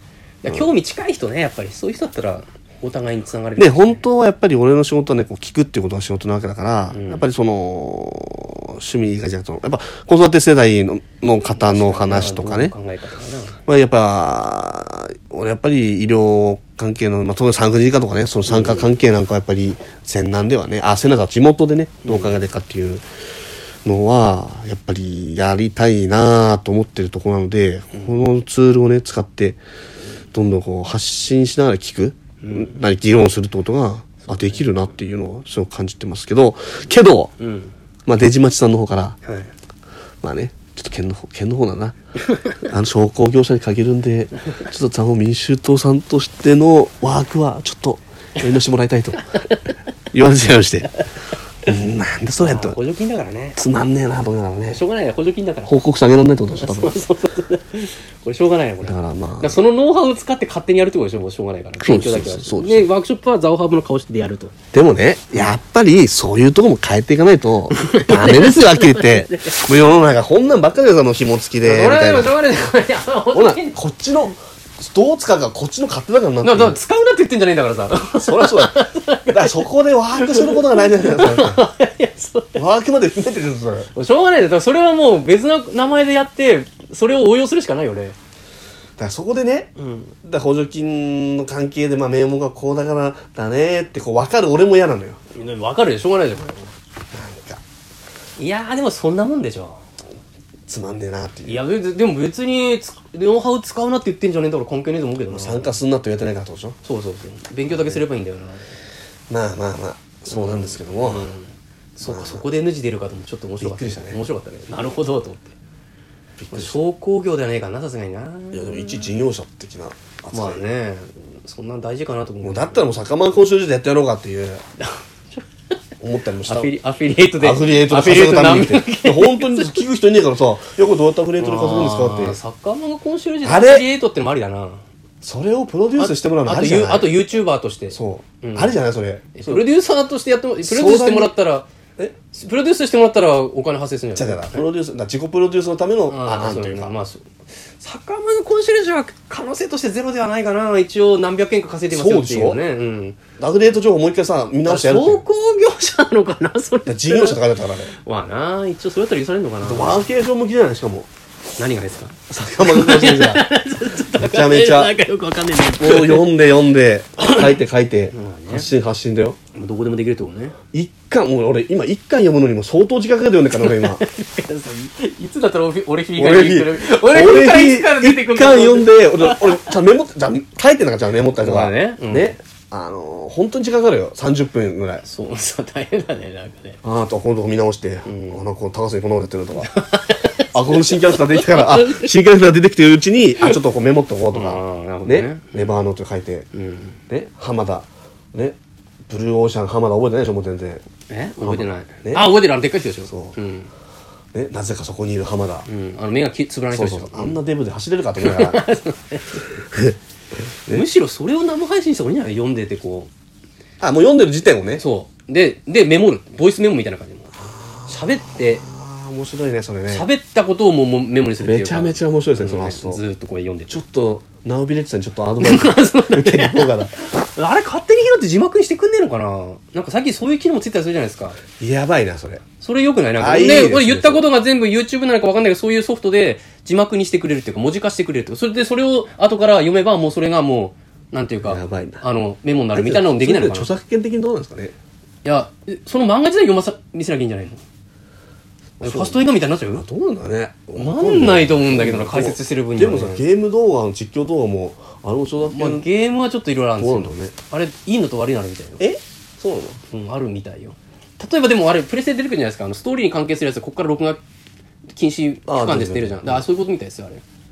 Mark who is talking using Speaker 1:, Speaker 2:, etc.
Speaker 1: いや興味近い人ねやっぱりそういう人だったらお互いにつながれる
Speaker 2: で本当はやっぱり俺の仕事はねこう聞くっていうことが仕事なわけだから、やっぱりその趣味以外じゃなくてやっぱ子育て世代のの方の話とかね
Speaker 1: 考え方かな
Speaker 2: まあ、やっぱ、俺やっぱり医療関係の、まあ、特に産婦人科とかね、その産科関係なんかはやっぱり、戦南ではね、あ、せなか地元でね、どう考えるかっていうのは、やっぱりやりたいなと思ってるところなので、このツールをね、使って、どんどんこう発信しながら聞く、何議論するってことが、あ、できるなっていうのをすごく感じてますけど、けど、
Speaker 1: うん
Speaker 2: まあ、出島地さんの方から、
Speaker 1: はい
Speaker 2: まあね、ちょっと県の方、県の方だ な。あの、商工業者に限るんで、ちょっと残民衆党さんとしてのワークは、ちょっと、遠慮してもらいたいと。言われちゃいまして。うんなんでそれやと
Speaker 1: 補。助金だからね
Speaker 2: つまんねえな、と思いながらね
Speaker 1: し。ょうがないよ補助金だから
Speaker 2: 報告書あげられないってことでしょ、多
Speaker 1: そう
Speaker 2: 分。
Speaker 1: そうそう これしょうがないよこれ
Speaker 2: だからま
Speaker 1: だから
Speaker 2: あ、
Speaker 1: そのノウハウを使って勝手にやるってことでしょもうしょうがないから
Speaker 2: そう
Speaker 1: 勉
Speaker 2: です
Speaker 1: 強だけは
Speaker 2: そうです
Speaker 1: でワークショップはザオハブの顔してでやると
Speaker 2: でもね、やっぱり、そういうとこも変えていかないと、ダメですよ、はっきり言って。もう世の中、こんなんばっかりですよ、あの、紐付きで。み
Speaker 1: 俺は
Speaker 2: た
Speaker 1: で
Speaker 2: いな
Speaker 1: もしょうがないよこれいや 補
Speaker 2: ほら
Speaker 1: 助金、
Speaker 2: こっちの、どう使うかこっちの勝手だからなってい
Speaker 1: だ
Speaker 2: う
Speaker 1: から使うなって言ってんじゃねえんだからさ
Speaker 2: そりゃそうだ。だからそこでワークすることがないじゃないですか。
Speaker 1: いやそう
Speaker 2: ワークまで含めてるんですよ、それ。
Speaker 1: しょうがないよだからそれはもう別の名前でやってそれを応用するしかないよね
Speaker 2: だからそこでね、
Speaker 1: うん
Speaker 2: だから補助金の関係で、まあ名目がこうだからだねってこう分かる俺も嫌なのよ。
Speaker 1: わかるでしょうがないじゃんこ
Speaker 2: なんか、
Speaker 1: れいやーでもそんなもんでしょ
Speaker 2: つまんねえなっていう。
Speaker 1: いや別でも別につノウハウ使うなって言ってんじゃねえんだから関係ねえと思うけどなそう
Speaker 2: 参加すんなと言われてないからってことでしょ。
Speaker 1: そうそう勉強だけすればいいんだよな
Speaker 2: まあまあまあ、そうなんですけども。
Speaker 1: そうかそこで NG 出るかと思ってちょっと面白かった
Speaker 2: びっくりしたね
Speaker 1: 面白かったねなるほどと思って
Speaker 2: びっく
Speaker 1: これ
Speaker 2: りし
Speaker 1: 商工業ではないからなさすがにな
Speaker 2: た。いや、でも一事業者的な扱い。
Speaker 1: まあねそんなん大事かなと思う
Speaker 2: もう
Speaker 1: けど
Speaker 2: だったらもう坂間講習所でやってやろうかっていう、思ったりもした。
Speaker 1: アフィリアフィリエイトで
Speaker 2: アフリエイト
Speaker 1: ア
Speaker 2: で
Speaker 1: フィリ
Speaker 2: 稼
Speaker 1: エイ
Speaker 2: ぐ
Speaker 1: ト
Speaker 2: た
Speaker 1: 何
Speaker 2: めに
Speaker 1: 百
Speaker 2: って。本当に聞く人いねえからさ、よくどうやってアフリエイトで稼ぐんですか
Speaker 1: あー
Speaker 2: って。
Speaker 1: サッカーマンが今週の時
Speaker 2: あ
Speaker 1: ア
Speaker 2: れ
Speaker 1: フィリエイトってのもありだな
Speaker 2: それをプロデュースしてもらうのあ
Speaker 1: あと
Speaker 2: りじゃ
Speaker 1: ユ
Speaker 2: ない
Speaker 1: ーあと YouTuber として
Speaker 2: そう、
Speaker 1: ん
Speaker 2: ありじゃないそれ。
Speaker 1: プロデューサーとしてやってもプロデュースしてもらったら
Speaker 2: え
Speaker 1: プロデュースしてもらったらお金発生するんじ
Speaker 2: じ
Speaker 1: ゃ
Speaker 2: ゃ
Speaker 1: な
Speaker 2: あ
Speaker 1: い
Speaker 2: だから、プロデュース、だから自己プロデュースのための、あ、
Speaker 1: あ
Speaker 2: なん
Speaker 1: あ
Speaker 2: て
Speaker 1: そう
Speaker 2: いうか。
Speaker 1: まあそう坂間のコンシェルジュは可能性としてゼロではないかな一応何百円か稼いでますよっていうねうん
Speaker 2: アフリエイト情報もう一回さ、見直してやるっていう。
Speaker 1: 商工業者なのかなそれ
Speaker 2: だから事業者とかだったからね。
Speaker 1: まあな一応それだったら許されるのかな
Speaker 2: ワーケーション向きじゃないしかも。
Speaker 1: 何がですか
Speaker 2: 坂間講習所じゃ。 めちゃめちゃ。
Speaker 1: な
Speaker 2: も
Speaker 1: んかよくわかんないんだけ
Speaker 2: う読んで読んで、書いて書いて、発信発信だよ。
Speaker 1: どどこでもできるってこ とね
Speaker 2: 一巻、もう俺今一巻読むのにも相当時間かけて読んでっから俺今。
Speaker 1: いつだったら俺フィーが
Speaker 2: 俺
Speaker 1: 出
Speaker 2: ひ
Speaker 1: てくる俺フィーからいつから出てくる
Speaker 2: 一巻読んで、俺、俺、じゃあメモ、じゃあ書いてなんかじゃあメモったりと
Speaker 1: ま
Speaker 2: か。
Speaker 1: あねうん
Speaker 2: あのー、本当に時間かかるよ。30分ぐらい。
Speaker 1: そうそう大変だねなんかね
Speaker 2: ああと、このとこ見直して、あなんかこの高瀬にこんなことや ってるとか。あ、この新キャラクター出てきたから、あ、新キャラクター出てきてるうちに、あ、ちょっとこうメモっとこうと
Speaker 1: あーなる
Speaker 2: か
Speaker 1: ほど。ね
Speaker 2: ね。ネバーノート書いて、
Speaker 1: ん
Speaker 2: ね、浜田、ね、ブルーオーシャン浜田覚えてないでしょ、もう全然。
Speaker 1: え覚えてない
Speaker 2: ね
Speaker 1: あ覚えてるあのでっかい人でしょ
Speaker 2: そう
Speaker 1: うん
Speaker 2: ね、なぜかそこにいる浜田。
Speaker 1: うんあの目がきつぶらない
Speaker 2: そ
Speaker 1: 人
Speaker 2: う
Speaker 1: でし
Speaker 2: そう
Speaker 1: ょ
Speaker 2: そう。あんなデブで走れるかと思いなが ら。
Speaker 1: むしろそれを生配信した方がいいんじゃない読んでてこ
Speaker 2: あ、もう読んでる時点をね
Speaker 1: う。そうででメモるボイスメモみたいな感じでもう喋って
Speaker 2: ああ、面白いね、それね。
Speaker 1: 喋ったことをもうもうメモにするっていう
Speaker 2: めちゃめちゃ面白いですね、その発
Speaker 1: ず
Speaker 2: 想。
Speaker 1: ーっとこれ読んで
Speaker 2: ちょっと、ナウビレッジさんにちょっとアドバイ ス受けに行こうかな。
Speaker 1: あれ勝手に拾って字幕にしてくんねえのかななんか最近そういう機能もついたりするじゃないですか
Speaker 2: やばいな、それ。
Speaker 1: それよくないなんか
Speaker 2: あいいです
Speaker 1: ね
Speaker 2: ね
Speaker 1: これ言ったことが全部 YouTube なのかわかんないけどそういうソフトで字幕にしてくれるっていうか文字化してくれるっていうかそれでそれを後から読めばもうそれがもうなんていうか
Speaker 2: やばいな
Speaker 1: あのメモになるみたいなのもできないのか
Speaker 2: それっ
Speaker 1: な
Speaker 2: て著作権的にどうなんですかね。
Speaker 1: いやえその漫画自体読まさ見せなきゃいいんじゃないのファスト映画みたいになっちゃう
Speaker 2: どうなんだね。
Speaker 1: なんないと思うんだけどな解説してる分に
Speaker 2: で
Speaker 1: はね
Speaker 2: もさ、ゲーム動画の実況動画も、あれも著作
Speaker 1: まあ、
Speaker 2: 権。
Speaker 1: ゲームはちょっといろいろあるんですよ
Speaker 2: そうなんだね
Speaker 1: あれいいのと悪いのあるみたいよ、
Speaker 2: えそうなの
Speaker 1: うん、あるみたいよ例えばでもあれプレステで出てくるじゃないですかあのストーリーに関係するやつこっから録画禁止期間ですって出るじゃん
Speaker 2: あ
Speaker 1: あ
Speaker 2: ー
Speaker 1: あそういうことみたいですよあれ、